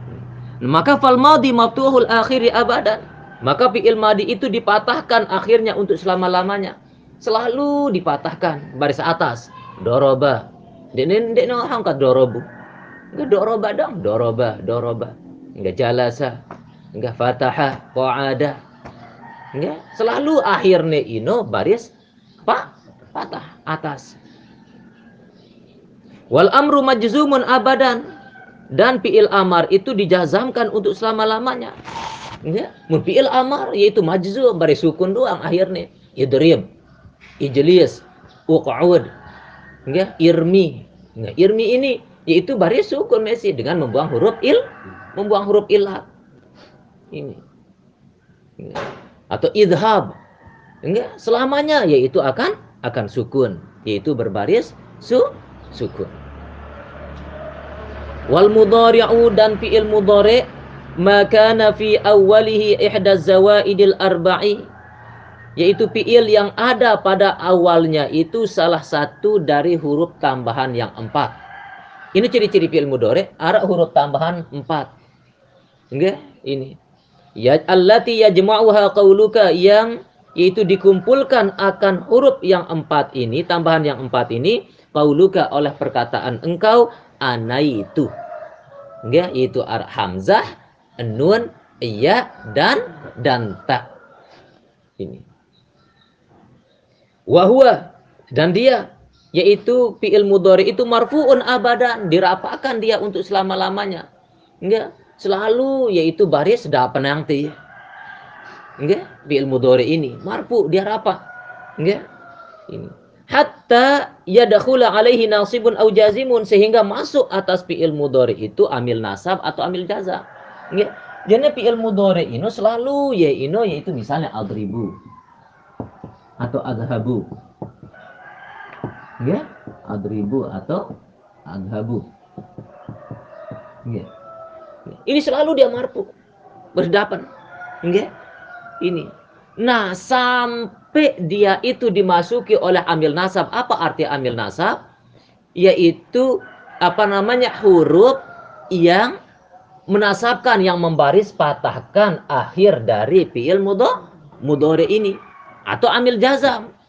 Maka fal madi maftuhul akhiri abadan. Maka fi'il madi itu dipatahkan akhirnya untuk selama-lamanya. Selalu dipatahkan baris atas. Doroba. Dene dene angkat dorobu. Enggak doroba dong, doroba, doroba. Enggak jalasa. Enggak fataha, qa'ada. Enggak, selalu akhirnya ino baris pak patah atas. Wal amru majzumun abadan. Dan fi'il amar itu dijazamkan untuk selama-lamanya. Ya, fi'il amar yaitu majzum bari sukun doang akhirnya. Idrib, ijlis, uq'ud. Ya, irmi. Ya, irmi ini yaitu baris sukun mesi dengan membuang huruf il, membuang huruf ilat. Ini. Ya. Atau idhab. Enggak, selamanya yaitu akan akan sukun, yaitu berbaris su sukun. Wal mudhari'u dan fi'il mudhari' maka fi awwalihi ihda zawaidil arba'i yaitu fi'il yang ada pada awalnya itu salah satu dari huruf tambahan yang empat. Ini ciri-ciri fi'il mudhari' ada huruf tambahan empat. Enggak? Ini. Ya allati yajma'uha qauluka yang yaitu dikumpulkan akan huruf yang empat ini, tambahan yang empat ini qauluka oleh perkataan engkau anaitu. Enggak, yaitu ar hamzah, nun, iya dan dan ta. Ini. Wahwa dan dia yaitu fi'il mudhari itu marfuun abadan, dirapakan dia untuk selama-lamanya. Enggak, selalu yaitu baris dapat nanti. Enggak, fi'il mudhari ini marfu dia rapa. Enggak. Ini hatta yadkhula alaihi nasibun au jazimun sehingga masuk atas fi'il mudhari itu amil nasab atau amil jaza. Jadi fi'il mudhari ini selalu ya ino yaitu misalnya adribu atau adhabu. Ya, adribu atau adhabu. Ya. Ini selalu dia marfu berdepan. Ya. Ini. Nah, sampai dia itu dimasuki oleh amil nasab. Apa arti amil nasab? Yaitu apa namanya huruf yang menasabkan yang membaris patahkan akhir dari fiil mudhari ini atau amil jazam.